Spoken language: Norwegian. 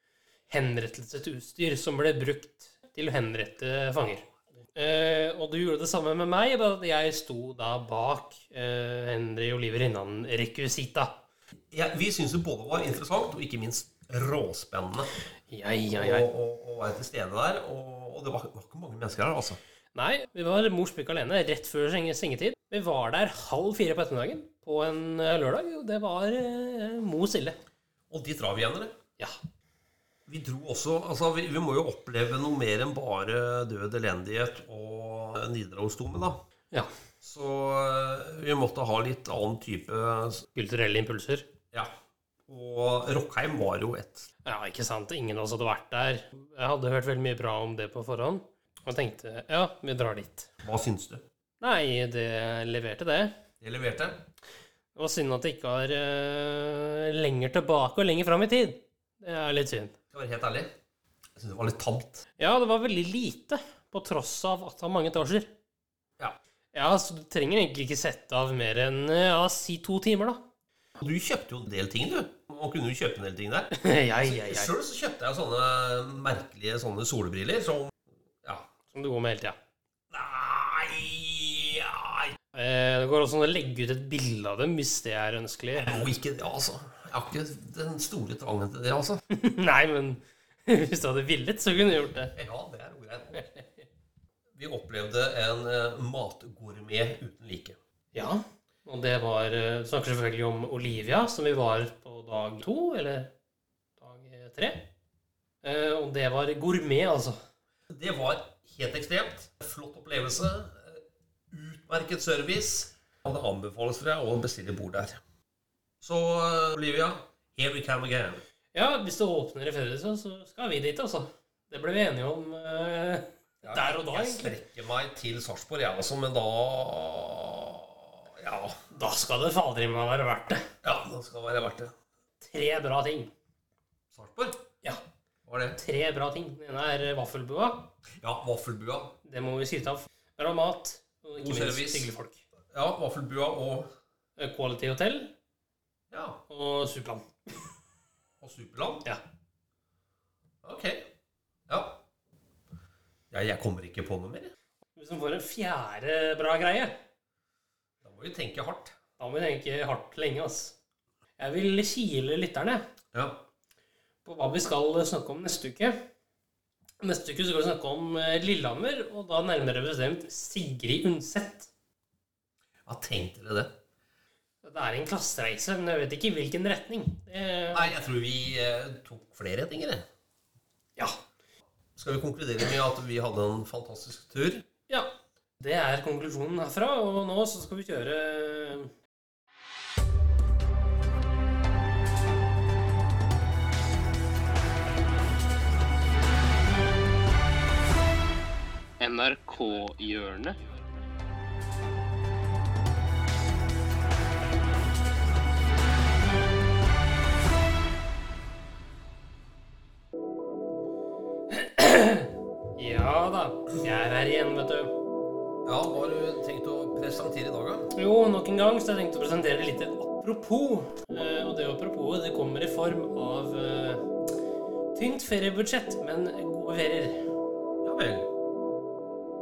henrettelsesutstyr som ble brukt til å henrette fanger. Eh, og du gjorde det samme med meg, bare at jeg sto da bak eh, Henry Oliver Innan Requisita. Ja, vi syns jo både var interessant og ikke minst råspennende Ja, ja, å, å, å være til stede der. Og, og det var, var ikke mange mennesker her, altså. Nei, vi var mors pykk alene rett før senge- sengetid. Vi var der halv fire på ettermiddagen på en eh, lørdag, og det var eh, mos ille. Og dit drar vi igjen, eller? Ja. Vi dro også Altså, vi, vi må jo oppleve noe mer enn bare død, elendighet og eh, Nidarosdomen, da. ja. Så eh, vi måtte ha litt annen type Kulturelle impulser. Ja. Og Rockheim var jo et Ja, ikke sant. Ingen av oss hadde vært der. Jeg hadde hørt veldig mye bra om det på forhånd, og tenkte ja, vi drar dit. Hva syns du? Nei, det leverte det. Det leverte. Det var synd at det ikke var eh, lenger tilbake og lenger fram i tid. Det er litt synd. Skal være helt ærlig. Jeg syns det var litt tamt. Ja, det var veldig lite, på tross av at det var mange etasjer. Ja. Ja, så du trenger egentlig ikke sette av mer enn eh, ja, si to timer, da. Du kjøpte jo en del ting, du. Man kunne jo kjøpe en del ting der. ja, ja, ja. Sjøl så kjøpte jeg sånne merkelige sånne solbriller som Ja. Som du går med hele tida. Nei ja. Eh, det går også an å legge ut et bilde av dem hvis det er ønskelig. Jeg må ikke det, altså. Jeg har ikke den store trangen til det, altså. Nei, men hvis du hadde villet, så kunne du gjort det. Ja, det er jo greit. Vi opplevde en eh, matgourmet uten like. Ja. Og det var eh, Vi snakker selvfølgelig om Olivia, som vi var på dag to, eller dag eh, tre. Eh, Og det var gourmet, altså. Det var helt ekstremt. Flott opplevelse. Utmerket service. Og det anbefales fra å bestille bord der. Så eh, Olivia, here we come again. Ja, hvis det åpner i Fredrikstad, så skal vi dit, altså. Det ble vi enige om eh, der og da, Jeg egentlig. strekker meg til Sarpsborg, jeg også, men da Ja. Da skal det fader i meg være verdt det. ja det skal være verdt det. Tre bra ting. Sarpsborg? Ja, Var det? tre bra ting. Den ene er vaffelbua. Ja, vaffelbua. Det må vi skryte av. Bra mat, og God ikke minst service. hyggelige folk. Ja, vaffelbua og Eh, Quality hotell Ja, og Supland. og Superland. Ja. Ok. Ja. ja. Jeg kommer ikke på noe mer. Hvis man får en fjerde bra greie, Da må vi tenke hardt. da må vi tenke hardt lenge, ass. Jeg vil kile lytterne Ja. på hva vi skal snakke om neste uke. Neste uke så skal vi snakke om eh, Lillehammer, og da nærmere bestemt Sigrid Undset. ja tenkte dere det? Det er en klassereise, men jeg vet ikke i hvilken retning. Det, Nei, jeg tror vi eh, tok flere retninger. jeg. ja. Skal vi konkludere med at vi hadde en fantastisk tur? ja. Det er konklusjonen herfra, og nå så skal vi kjøre NRK-hjørnet. Ja da, jeg er her igjen, vet du. Ja, hva har du tenkt å presentere i dag, da? Jo, nok en gang så har jeg tenkt å presentere litt apropos. Eh, og det apropos det kommer i form av eh, tynt feriebudsjett, men gode ferier. Ja vel.